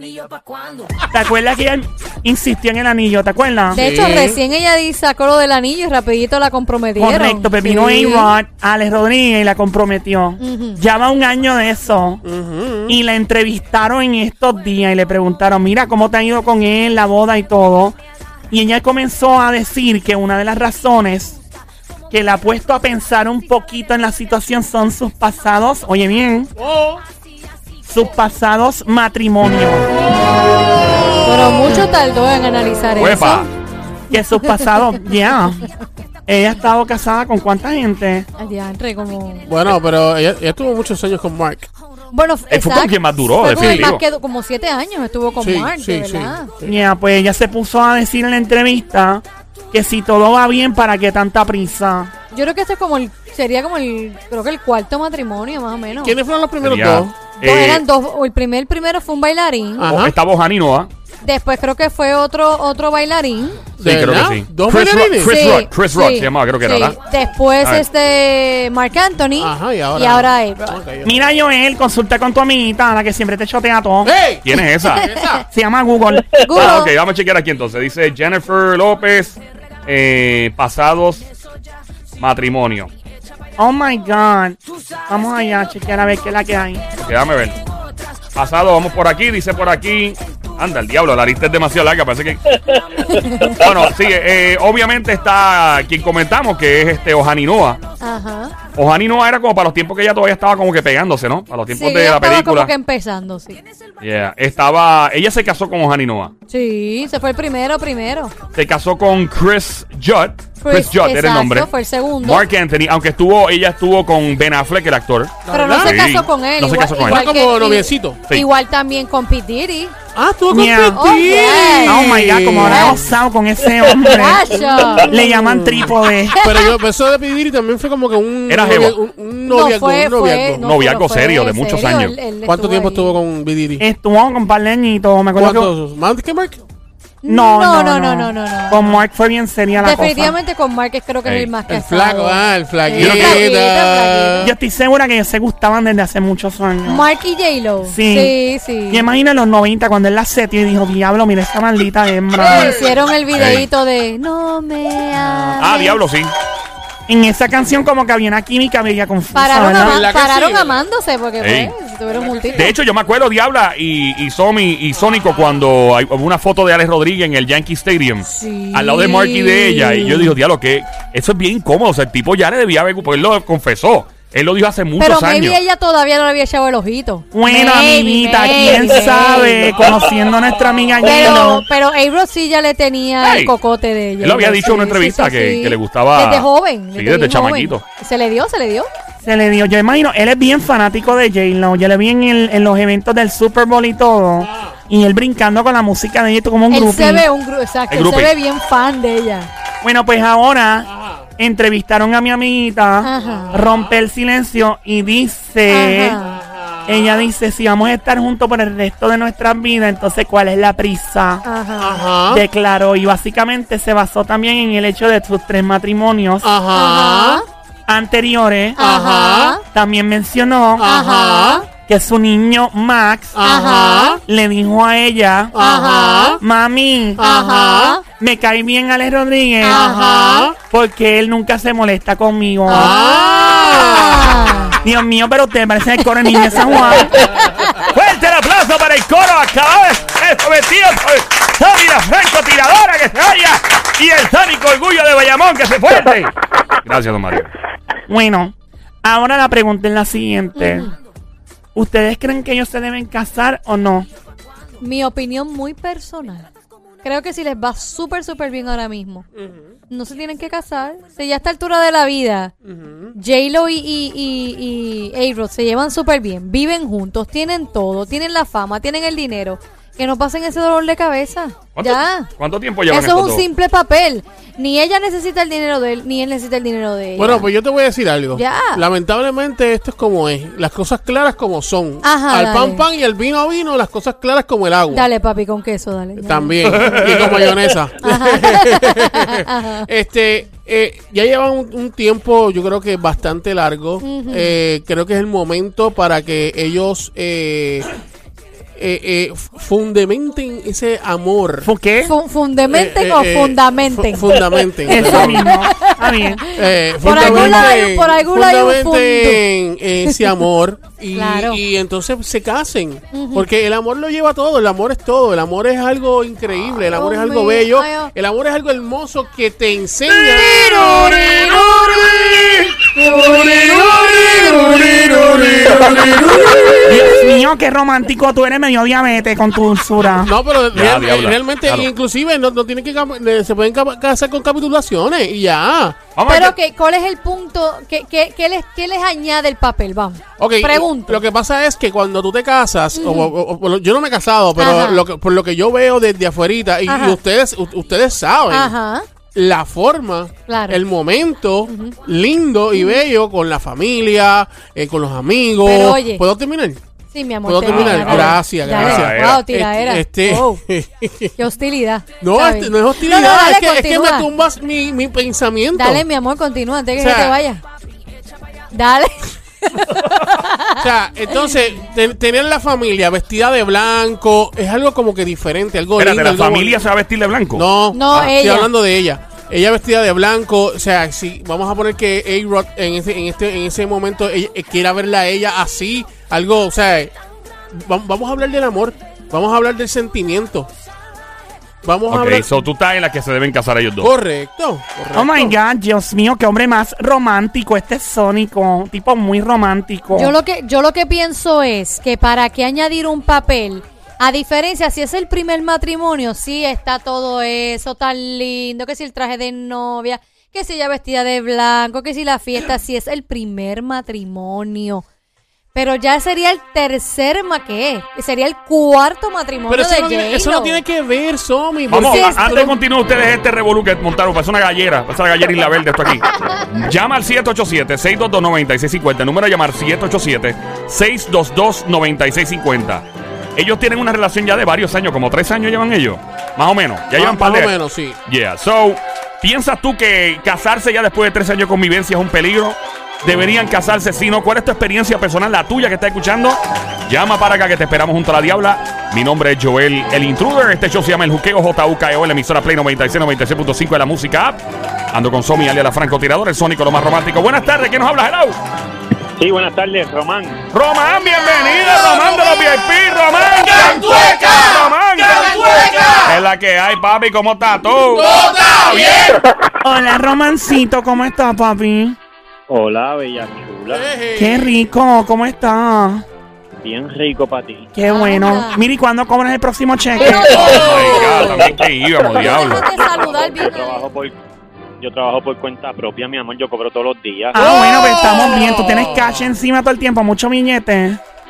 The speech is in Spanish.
¿Te acuerdas que ella insistió en el anillo? ¿Te acuerdas? De hecho, Sí. recién ella di- sacó lo del anillo y rapidito la comprometieron. Correcto, pero vino Sí. A-Rod, Alex Rodríguez y la comprometió. Va un año de eso. Y la entrevistaron en estos días y le preguntaron, mira cómo te ha ido con él, la boda y todo. Y ella comenzó a decir que una de las razones que la ha puesto a pensar un poquito en la situación son sus pasados, oye bien, Oh. Sus pasados matrimonios. Pero mucho tardó en analizar ¡Uepa! eso. Que sus pasados, ya. Ella ha estado casada con cuánta gente. Ay, diantre, como... Bueno, pero ella, ella tuvo muchos años con Mark. Bueno, Él fue con quien más duró, Fue con el definitivo. más que du- como siete años estuvo con Sí, Mark, sí, de sí. verdad. sí. Ya, pues ella se puso a decir en la entrevista que si todo va bien, ¿para qué tanta prisa? Yo creo que este es como el, sería como el, creo que el cuarto matrimonio, más o menos. ¿Quiénes fueron los primeros Sería- dos? Dos Eh, eran dos, el primer, el primero fue un bailarín, Ah. oh, Ajá. Está Bojanino, ¿ah? después creo que fue otro, otro bailarín. Sí, ¿De creo verdad? que sí. ¿Dos Chris? Chris Sí, Rock, Chris Rock sí, se llamaba, creo que era, sí. ¿verdad? Después este Mark Anthony Ajá, y ahora. Abra. Ok, ok. Mira, Joel, consulta con tu amiguita, la que siempre te chotea todo. ¡Hey! ¿Quién es esa? Esa. Se llama Google. Google. Ah, ok, vamos a chequear aquí entonces. Dice Jennifer López, eh, pasados matrimonio. Oh my God. Vamos allá a chequear a ver qué es la que hay. Ok, déjame ver. Pasado, vamos por aquí, dice por aquí. Anda, el diablo, la lista es demasiado larga, parece que. bueno, sí, eh, obviamente está quien comentamos, que es este Ojaninoa. Ajá. Ojaninoa era como para los tiempos que ella todavía estaba como que pegándose, ¿no? Para los Sí, tiempos de ella la estaba película. como que empezando, sí. Yeah, Estaba. Ella se casó con Ojaninoa. Sí, se fue el primero, primero. Se casó con Chris Judd. Chris, Judd era el exacto, nombre. fue el segundo. Mark Anthony, aunque estuvo, ella estuvo con Ben Affleck, el actor. pero no ¿verdad? se Sí. casó con él. No se casó con él. igual Fue como noviecito. Sí. Igual también con P. Diddy. Ah, estuvo con Yeah. Pete. Oh. Oh my God, como ahora he gozado con ese hombre. Le llaman trípode. Pero yo, pero eso de Pidiri también fue como que un. Era novia- jeva. un, un No, noviazgo. fue, un fue, noviazgo. no, Noviazgo pero fue serio, de muchos años. él- él ¿Cuánto tiempo ahí. estuvo con Bidiri? Estuvo con un par de añitos. Me acuerdo que. ¿Cuántos? ¿Más que Mark? No, no, No, no, no, no, no, no. Con Mark fue bien seria la Definitivamente con Mark es creo que Ey, es el más El casado. flaco, ah, el flaquito. Sí, flaquito, flaquito. cosa. Yo estoy segura que ellos se gustaban desde hace muchos años. Mark y J-Lo. Sí. Sí, sí. Y imagina en los 90 cuando él la setió y dijo, diablo, mira esta maldita hembra. Hicieron el videito de No me ames. Ah, diablo, sí. En esa canción como que había una química bella confusa, Pararon, ¿verdad? ama- ¿Verdad que pararon sí? amándose porque Ey. pues, estuvieron juntitos. De hecho, yo me acuerdo, Diabla y, y Somi y Sónico, cuando hay, hubo una foto de Alex Rodríguez en el Yankee Stadium. Sí. Al lado de Marky de ella. Y yo digo, diablo, que eso es bien incómodo. O sea, el tipo ya le debía haber. Porque él lo confesó. Él lo dijo hace muchos Pero años. maybe ella todavía no le había echado el ojito. Bueno, Maybe, amiguita, quién maybe. sabe, conociendo a nuestra amiga Pero, Yelo. pero A-Rod sí ya le tenía Ey. el cocote de ella. Él lo había Sí, dicho en una sí, entrevista sí, que- sí. que le gustaba- Desde joven. Sí, desde bien chamaquito. joven. Se le dio, se le dio. Se le dio, yo imagino, él es bien fanático de J-Lo. Yo le vi en, el- en los eventos del Super Bowl y todo. Y él brincando con la música de ella como un Él groupie. se ve un gru- exacto, El él se groupie. ve bien fan de ella. Bueno, pues ahora entrevistaron a mi amiguita, Ajá. rompe el silencio y dice, Ajá. ella dice, si vamos a estar juntos por el resto de nuestras vidas, entonces ¿cuál es la prisa? Ajá. Ajá. Declaró y básicamente se basó también en el hecho de sus tres matrimonios Ajá. Ajá. anteriores. Ajá. También mencionó Ajá. Que su niño Max Ajá. le dijo a ella, Ajá. mami, Ajá. me cae bien Alex Rodríguez Ajá. porque él nunca se molesta conmigo. Ah. Dios mío, pero usted parece el coro de niña San Juan. Fuerte el aplauso para el coro acabado de sometido por Sammy la francotiradora que se vaya y el sánico orgullo de Bayamón que se fuerte. Gracias, don Mario. Bueno, ahora la pregunta es la siguiente. ¿Ustedes creen que ellos se deben casar o no? Mi opinión muy personal. Creo que si les va súper, súper bien ahora mismo, no se tienen que casar. Si ya a esta altura de la vida, J-Lo y, y, y, y A-Rod se llevan súper bien, viven juntos, tienen todo, tienen la fama, tienen el dinero. Que no pasen ese dolor de cabeza. ¿Cuánto, Ya. ¿Cuánto tiempo llevan Eso es un simple papel. Ni ella necesita el dinero de él, ni él necesita el dinero de ella. Bueno, pues yo te voy a decir algo. Ya. Lamentablemente esto es como es. Las cosas claras como son. Ajá, al dale. pan pan y al vino a vino, las cosas claras como el agua. Dale, papi, con queso, dale. También. y con mayonesa. este, eh, ya llevan un, un tiempo, yo creo que bastante largo. Eh, creo que es el momento para que ellos eh, eh, eh, fundamenten ese amor. ¿Por qué? Fu- ¿Fundamenten Eh, o eh, fundamenten? fu- fundamenten. Eso mismo. Está bien. Eh, Por algún lado por algún fundamenten ese amor y, Claro. y entonces se casen. Porque el amor lo lleva todo, el amor es todo, el amor es algo increíble, el amor es algo mío, bello, ay, oh. el amor es algo hermoso que te enseña. Dios mío, qué romántico tú eres, medio diabetes con tu dulzura. No, pero Ya, real- diabla, realmente, claro. inclusive, no, no tienen que cap- eh, se pueden cap- casar con capitulaciones y ya. Vamos a Pero ver que, ¿cuál es el punto? ¿Qué, qué, qué les, ¿Qué les añade el papel? Vamos. Ok, Pregunto. Lo que pasa es que cuando tú te casas, o- o- o- yo no me he casado, pero Ajá. lo que- por lo que yo veo desde afuerita, y, Ajá. y ustedes u- ustedes saben, Ajá. La forma, Claro. el momento lindo y bello con la familia, eh, con los amigos. Pero, oye. ¿Puedo terminar? Sí, mi amor. ¿Puedo termina, terminar? Gracias, gracias. Wow, tiraera. Este- Wow, qué hostilidad. No, este- no es hostilidad, No, no, dale, es, que, es que me tumbas mi, mi pensamiento. Dale, mi amor, continúa antes que O sea, se te vaya. Dale. O sea, entonces, te- tener la familia vestida de blanco es algo como que diferente, algo Espérate, lindo, ¿la algo familia se va a vestir de blanco? No, No, estoy ella. hablando de ella. Ella vestida de blanco, o sea, si vamos a poner que A-Rod en ese, en este, en ese momento ella- eh, quiera verla a ella así, algo, o sea, eh, va- vamos a hablar del amor, vamos a hablar del sentimiento. Vamos a Ok, hablar. so tú estás en la que se deben casar ellos dos. Correcto, correcto. Oh my God, Dios mío, qué hombre más romántico. Este es Sónico, tipo muy romántico. Yo lo que yo lo que pienso es que para qué añadir un papel, a diferencia si es el primer matrimonio, sí está todo eso tan lindo, que si el traje de novia, que si ella vestida de blanco, que si la fiesta, si es el primer matrimonio. Pero ya sería el tercer ma que sería el cuarto matrimonio Pero eso de no, tiene, J-Lo. eso no tiene que ver, Somi. Vamos, a- antes de continuar ustedes este revolú que montaron, parece una gallera, parece una gallera Isla Verde esto aquí. Llama al 787-622-9650, el número a llamar 787-622-9650. Ellos tienen una relación ya de varios años, como tres años llevan ellos, más o menos, ya llevan más, o menos, sí. Yeah, so, ¿piensas tú que casarse ya después de tres años de convivencia es un peligro? ¿Deberían casarse si no? ¿Cuál es tu experiencia personal, la tuya que está escuchando? Llama para acá que te esperamos junto a la diabla. Mi nombre es Joel, el intruder. Este show se llama El Juqueo JUKEO, en la emisora Play 96, 96.5 de la música app. Ando con Somi, alias la francotirador, el sónico, lo más romántico. Buenas tardes, ¿quién nos habla? Hello. Sí, buenas tardes, Román. Román, bienvenido, Román de los VIP, Román. Román. Es la que hay, papi, ¿cómo estás tú? Hola, romancito, ¿cómo estás, papi? Hola, bella chula. Qué rico, ¿cómo estás? Bien rico para ti. Qué Ah. bueno. Mira, ¿y cuándo cobras el próximo cheque? Pero- Oh my God, también que íbamos, diablo. Déjate saludar bien. Yo trabajo por yo trabajo por cuenta propia, mi amor. Yo cobro todos los días. Ah, bueno, pues estamos bien. Tú tienes cash encima todo el tiempo, mucho billete.